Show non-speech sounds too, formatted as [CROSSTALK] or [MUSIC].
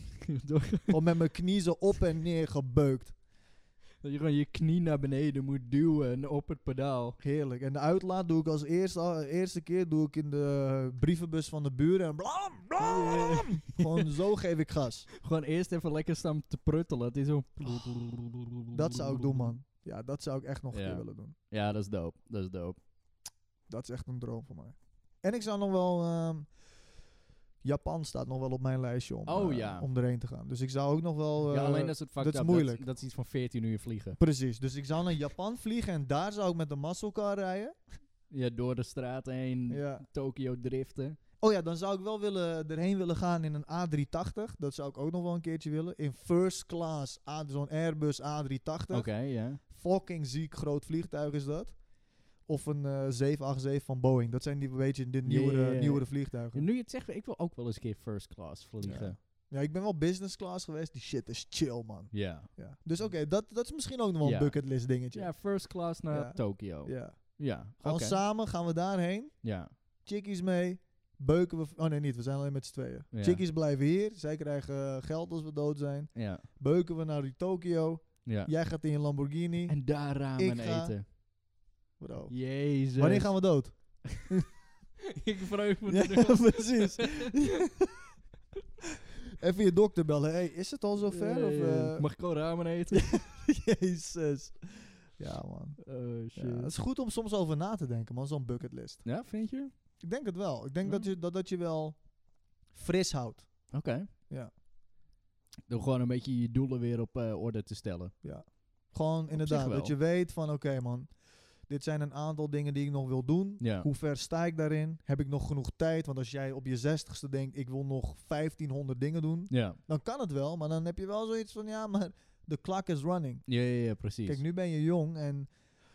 [LAUGHS] [LAUGHS] Door- gewoon met mijn knieën op en neer gebeukt. Dat je gewoon je knie naar beneden moet duwen op het pedaal. Heerlijk. En de uitlaat doe ik als eerste, al- eerste keer doe ik in de brievenbus van de buren. En blam, blam, blam. Gewoon zo geef ik gas. Gewoon eerst even lekker staan te pruttelen. Het is zo... Dat zou ik doen, [LAUGHS] man. Ja, dat zou ik echt nog een Ja. keer willen doen. Ja, dat is dope. Dat is dope. Dat is echt een droom voor mij. En ik zou nog wel... ehm, Japan staat nog wel op mijn lijstje om, Oh, eh, ja. om erheen te gaan. Dus ik zou ook nog wel... ja, eh, alleen dat is het fucked dat is up, moeilijk. Dat, dat is iets van 14 uur vliegen. Precies. Dus ik zou naar Japan vliegen en daar zou ik met de musclecar rijden. Ja, door de straat heen, Ja. Tokio driften. Oh ja, dan zou ik wel willen, erheen willen gaan in een A380. Dat zou ik ook nog wel een keertje willen. In first class, A- zo'n Airbus A380. Oké, ja. Fucking ziek groot vliegtuig is dat. Of een eh 787 van Boeing. Dat zijn die een beetje de nieuwere, ja, ja. nieuwere vliegtuigen. Nu je het zegt, ik wil ook wel eens een keer first class vliegen. Ja, ik ben wel business class geweest. Die shit is chill, man. Ja. Ja. Dus oké, dat, dat is misschien ook nog wel een Ja. bucketlist dingetje. Ja, first class naar Ja. Tokio. Ja, Ja. Gewoon oké. samen gaan we daarheen. Ja. Chickies mee. Beuken we... Oh nee, niet. We zijn alleen met z'n tweeën. Ja. Chickies blijven hier. Zij krijgen eh, geld als we dood zijn. Ja. Beuken we naar die Tokio. ja. Jij gaat in je Lamborghini. En daar ramen Ik ga- eten. Bro. Jezus. Wanneer gaan we [LAUGHS] dood? ik vreug me Ja, er [LAUGHS] nu al. precies. Even je dokter bellen. Hey, is het al zover? Ja, of, ja. eh, Mag ik al ramen eten? [LAUGHS] Jezus. Ja, man. oh, shit. Ja, het is goed om soms over na te denken, man. Zo'n bucketlist. Ja, vind je? Ik denk het wel. Ik denk Ja. dat, je, dat, dat je wel fris houdt. Oké. Ja. Door gewoon een beetje je doelen weer op eh, orde te stellen. Gewoon inderdaad. wel. Dat je weet van, oké, man. Dit zijn een aantal dingen die ik nog wil doen. Ja. Hoe ver sta ik daarin? Heb ik nog genoeg tijd? Want als jij op je zestigste denkt, ik wil nog 1500 dingen doen. Ja. Dan kan het wel, maar dan heb je wel zoiets van, ja, maar de clock is running. Ja, ja, ja, precies. Kijk, nu ben je jong en